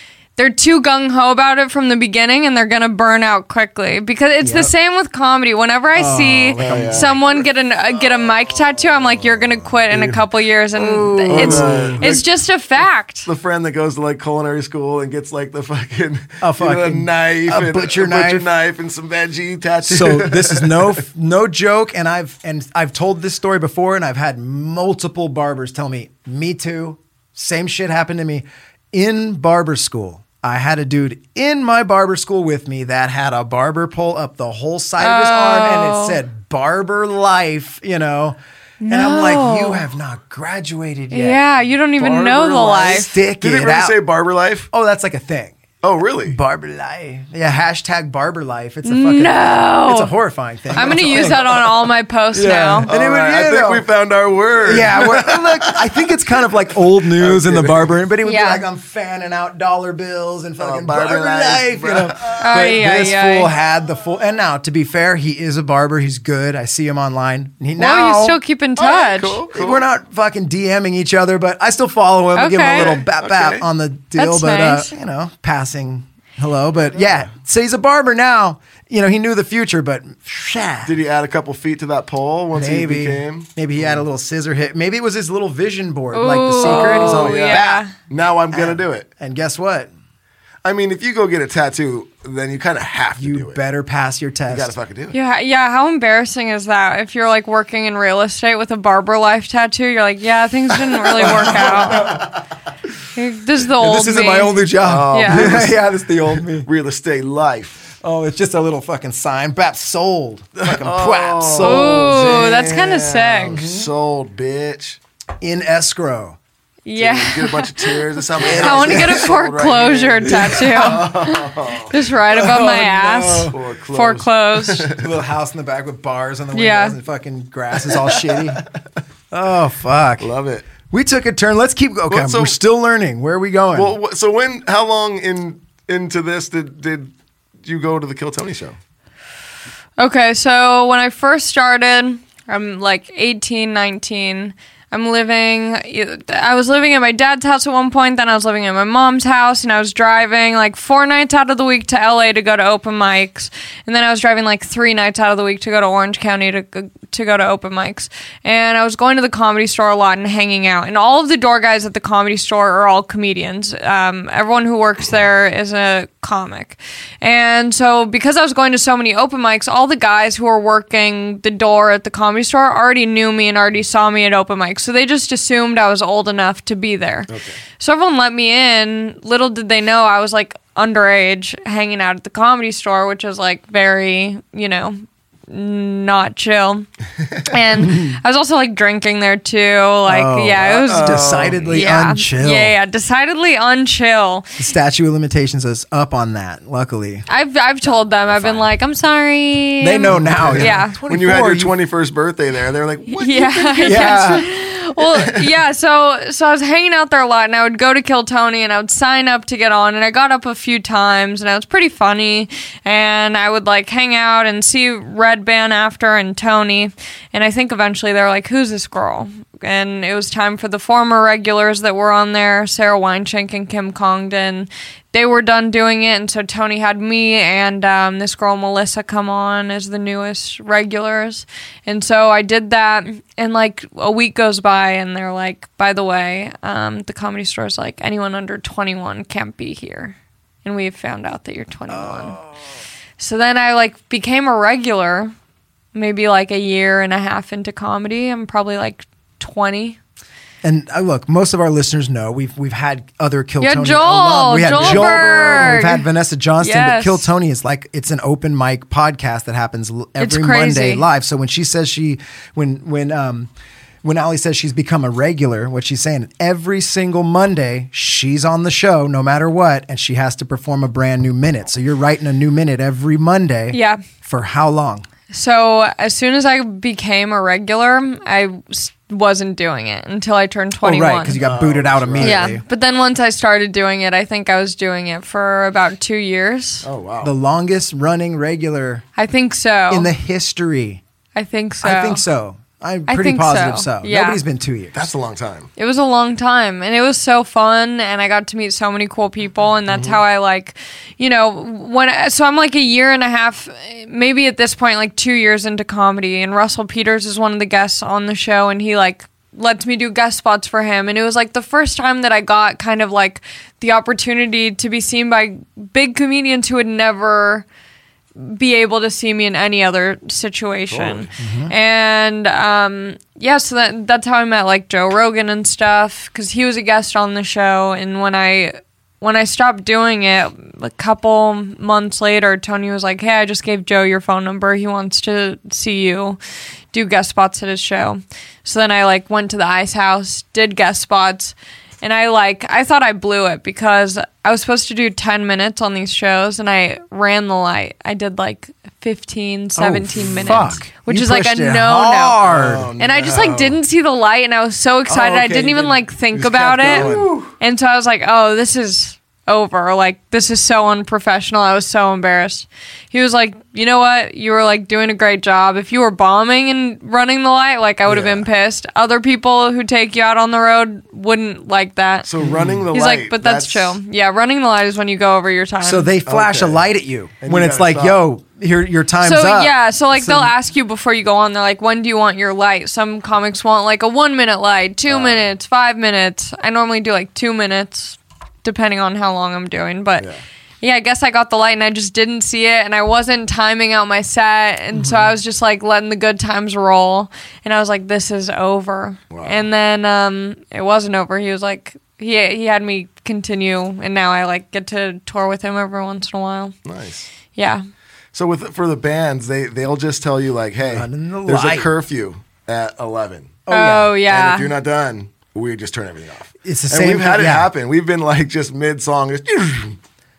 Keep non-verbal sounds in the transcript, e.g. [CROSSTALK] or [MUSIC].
they're too gung ho about it from the beginning and they're gonna burn out quickly. Because it's the same with comedy. Whenever Oh, I see someone get an uh, get a mic tattoo, I'm like, you're gonna quit in a couple years, and it's it's just a fact. the friend that goes to like culinary school and gets like the fucking, A you know, a fucking- knife, a and butcher butcher knife. knife, and some veggie tattoo. [LAUGHS] so this is no no joke and i've and i've told this story before and i've had multiple barbers tell me me too same shit happened to me in barber school i had a dude in my barber school with me that had a barber pole up the whole side of his arm and it Oh. said barber life you know and i'm like you have not graduated yet Yeah, you don't even know the Barber life. stick Did it it really out. say barber life? oh that's like a thing Oh, really? Barber life. Yeah, hashtag barber life. It's a fucking. No. It's a horrifying thing. Uh, I'm gonna use that on all my posts now. And it All would- right, you I think know. we found our word. Yeah, we're, [LAUGHS] look, I think it's kind of like old news in the barber, but it would Yeah. be like I'm fanning out dollar bills and fucking Oh, barber, barber life, Oh, life, you bruh. know. but Ay, ay, this ay. fool had the full. And now, to be fair, he is a barber. He's good. I see him online. And He, now Now you still keep in touch. Cool, cool. We're not fucking DMing each other, but I still follow him. I give him a Okay. little bap bap Okay. on the deal, That's but nice. uh, you know, passing hello. But yeah, so he's a barber now. You know, he knew the future, but shit. Did he add a couple feet to that pole once he Maybe, became? maybe he Mm. had a little scissor hit. Maybe it was his little vision board, like the secret. Oh, He's all Ooh, like, Oh, yeah. "Bah." Now I'm gonna do it. And guess what? I mean, if you go get a tattoo, then you kind of have to do You it. better pass your test. You gotta fucking do it. Yeah, yeah. How embarrassing is that? If you're like working in real estate with a barber life tattoo, you're like, yeah, things didn't really work out. This is the old. this isn't me. my only Oh. job. Yeah. [LAUGHS] yeah, [LAUGHS] this is the old me. Real estate life. Oh, it's just a little fucking sign. Bap sold. Fucking Oh. prap sold. Ooh, that's kind of Damn, sick. Sold, bitch. In escrow. Yeah. You get a bunch of tears [LAUGHS] or something. I want to get a Sold right foreclosure here. tattoo. Just right above my ass. [LAUGHS] Foreclosed. Foreclosed. A little house in the back with bars on the windows Yeah. and fucking grass is all shitty. [LAUGHS] Oh, fuck. Love it. We took a turn. Let's keep Okay, Well, so- we're still learning. Where are we going? Well, wh- so when? How long in into this did did you go to the Kill Tony show? Okay, so when I first started, I'm like 18, 19. I'm living, I was living at my dad's house at one point, then I was living at my mom's house, and I was driving like four nights out of the week to LA to go to open mics. And then I was driving like three nights out of the week to go to Orange County to, to go to open mics. And I was going to the comedy store a lot and hanging out. And all of the door guys at the comedy store are all comedians. Um, everyone who works there is a comic. And so because I was going to so many open mics, all the guys who were working the door at the comedy store already knew me and already saw me at open mics. So they just assumed I was old enough to be there. So everyone let me in. Little did they know I was like underage hanging out at the comedy store, which is like very, you know, not chill. and I was also like drinking there too. Like, yeah, it was Decidedly Oh, yeah. unchill. Yeah, yeah, decidedly unchill. The statute of limitations is up on that, luckily. I've I've told them. I've been like, I'm sorry. They [LAUGHS] know now. Yeah. When you had 24, your twenty first birthday there, they're like, "What? Yeah, [LAUGHS] Yeah. well, yeah. So, so I was hanging out there a lot, and I would go to Kill Tony, and I would sign up to get on, and I got up a few times, and I was pretty funny, and I would like hang out and see Red Band after and Tony, and I think eventually they're like, "Who's this girl?" And it was time for the former regulars that were on there, Sarah Weinschenk and Kim Congdon. They were done doing it, and so Tony had me and um, this girl Melissa come on as the newest regulars, and so I did that. And like a week goes by, and they're like, "By the way, um, the comedy store is like anyone under 21 can't be here," and we found out that you're 21. So then I like became a regular, maybe like a year and a half into comedy. I'm probably like 20. And uh, look, most of our listeners know we've we've had other Kill Yeah, Tony. Joel, alum. we had Joel Joel, Berg. we've had Vanessa Johnston. But Yes. Kill Tony is like it's an open mic podcast that happens l- It's every crazy. Monday live. So when she says she, when when um. When Ali says she's become a regular, what she's saying every single Monday she's on the show, no matter what, and she has to perform a brand new minute. So you're writing a new minute every Monday. Yeah. For how long? So as soon as I became a regular, I s- wasn't doing it until I turned Oh, 21. right, because you got booted out immediately. yeah, but then once I started doing it, I think I was doing it for about two years. Oh wow." The longest running regular I think so. in the history I think so. I think so. I'm I pretty think positive so. so. Yeah. Nobody's been two years. that's a long time. It was a long time and it was so fun and I got to meet so many cool people and that's how I like, you know, when I- so I'm like a year and a half maybe at this point like 2 years into comedy and Russell Peters is one of the guests on the show and he like lets me do guest spots for him and it was like the first time that I got kind of like the opportunity to be seen by big comedians who would never be able to see me in any other situation. And um, yeah, so that, that's how I met like Joe Rogan and stuff because he was a guest on the show. And when I when I stopped doing it a couple months later, Tony was like, "Hey, I just gave Joe your phone number. He wants to see you do guest spots at his show." So then I like went to the Ice House, did guest spots. and I like I thought I blew it because I was supposed to do 10 minutes on these shows and I ran the light. I did like 15, 17 minutes, Oh, fuck. which You is like a pushed it no hard. no. And I just like didn't see the light and I was so excited. Oh, I okay, didn't you even didn't- like you think just about kept it. going. And so I was like, "Oh, this is over. Like this is so unprofessional. I was so embarrassed." He was like, "You know what? You were like doing a great job. If you were bombing and running the light, like I would have Yeah. been pissed. Other people who take you out on the road wouldn't like that." So running the He's light. like, but that's, chill. Yeah, running the light is when you go over your time. So they flash a Okay. light at you And when you it's gotta like, stop. yo, your your time's so up. yeah, so like they'll ask you before you go on. They're like, when do you want your light? Some comics want like a one minute light, two minutes, five minutes. I normally do like two minutes, depending on how long I'm doing. But yeah. I guess I got the light and I just didn't see it, and I wasn't timing out my set, and so I was just like letting the good times roll, and I was like, this is over. And then um, it wasn't over. He was like. He, he had me continue and now I like get to tour with him every once in a while. Nice. Yeah. So with for the bands, they they'll just tell you like, hey, Running the there's light. a curfew at eleven. Oh yeah. And if you're not done, we just turn everything off. It's the and same We've had thing- it yeah. happen. We've been like just mid song, just [LAUGHS]